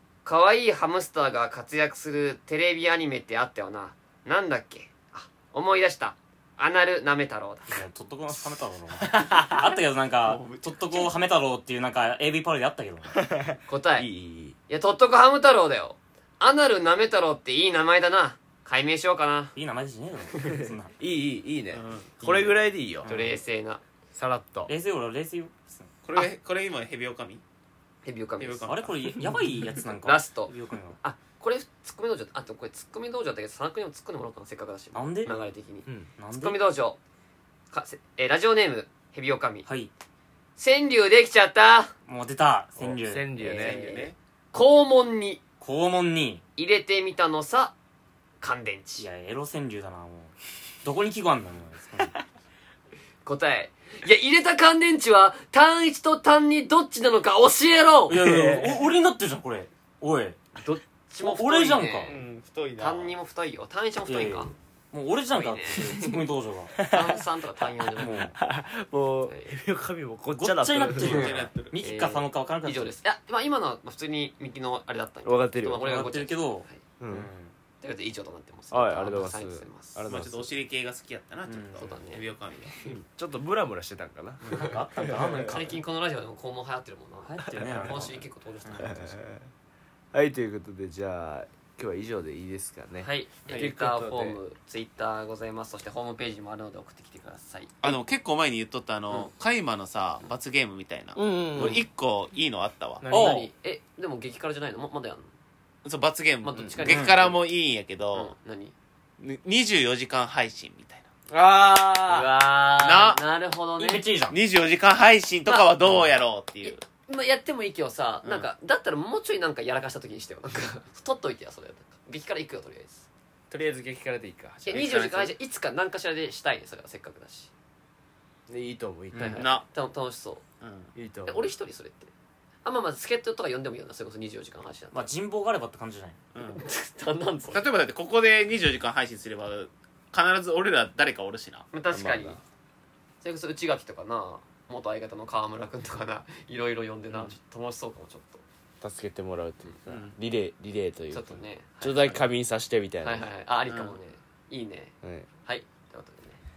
可愛いハムスターが活躍するテレビアニメってあったよななんだっけあ思い出したアナルナメ太郎だいやとっとこのはめ太郎だろあったけどなんかとっとこはめ太郎っていうなんか AV パロディあったけど答えいいいいいいいやとっとこハム太郎だよアナルナメ太郎っていい名前だな解明しようかないい名前じゃねえだろそんないいいいいいね、これぐらいでいいよちょっと冷静なさらっと冷静よ俺は冷静よこれこれ今ヘビオカミヘビオカミでヘビオすカミあれこれやばいやつなんかラスト指を組むのあこれツッコミ道場あとこれツッコミ道場だけど佐野君にもツッコんでもらおうかなせっかくだしなんで流れ的にうんなツんッコミで道場かせ、えーラジオネームヘビオカミはい川柳できちゃったもう出た川川柳柳ねね肛門に肛門に入れてみたのさ乾電い池やエロ川柳だなもうどこに季語あんのもう答えいや入れた乾電池は単1と単2どっちなのか教えろいやいやいやお俺になってるじゃんこれおいどっちも太い、ね、俺じゃんかうん太いな単2も太いよ単1も太いいやかもう俺じゃんかいいねツッコミ道場が単3とか単4じ ゃ もないうもうはいヘビオカミもごっごちゃだっちゃになってるごっちゃになってるミキか佐野か分からなくなっ以てる上ですいや、まあ、今のはまあ普通にミキのあれだったんで分かってるまあよ、これが分かってるけどごちゃですはいうんうんということで以上となってますはいありがとうございたまくすさん来てますありがとうございますあちょっとお尻系が好きやったなちょっうんとそうだねヘビオカミがちょっとムラムラしてたんかななんかあったんかあんの か最近このラジオでも肛門流行ってるもんな流行ってるねあれ今週結構登場したねはいということでじゃあ今日は以上でいいですかねはいと t w い i う t ことで t e フォーム Twitter ございますそしてホームページもあるので送ってきてくださいあの結構前に言っとったあのカイマのさ罰ゲームみたいなうん俺一個いいのあったわ何おう何えでも激辛じゃないのままだやんのそう罰ゲーまムあどっ激ちかに辛もいいんやけうんど何に24時間配信みたいなあわーなるほどねめっちゃいいじゃん24時間配信とかはどうやろうっていうまあやってもいいけどさうんなんかだったらもうちょいなんかやらかした時にしてよなんか取っといてやそれなんか激辛行くよとりあえずとりあえず激辛でいいかいや24時間配信いつか何かしらでしたいねそれはせっかくだしいいと思ういいとう思んうなた楽しそううんいいとえ思う俺一人それってあまあまあ助っ人とか呼んでもいいよなそれこそ24時間配信だまあ人望があればって感じじゃないうんったら なんぞ例えばだってここで24時間配信すれば必ず俺ら誰かおるしなまあ確かに、まあまそれこそ内垣とかな元相方の川村君とかない ろいろ呼んでな、うんちょっと楽しそうかもちょっと助けてもらうというか、うんリレーリレーというちょかっとねちょっとだけ仮眠させてみたいな、はいはいはいあありかもね、いいねはいはいということでね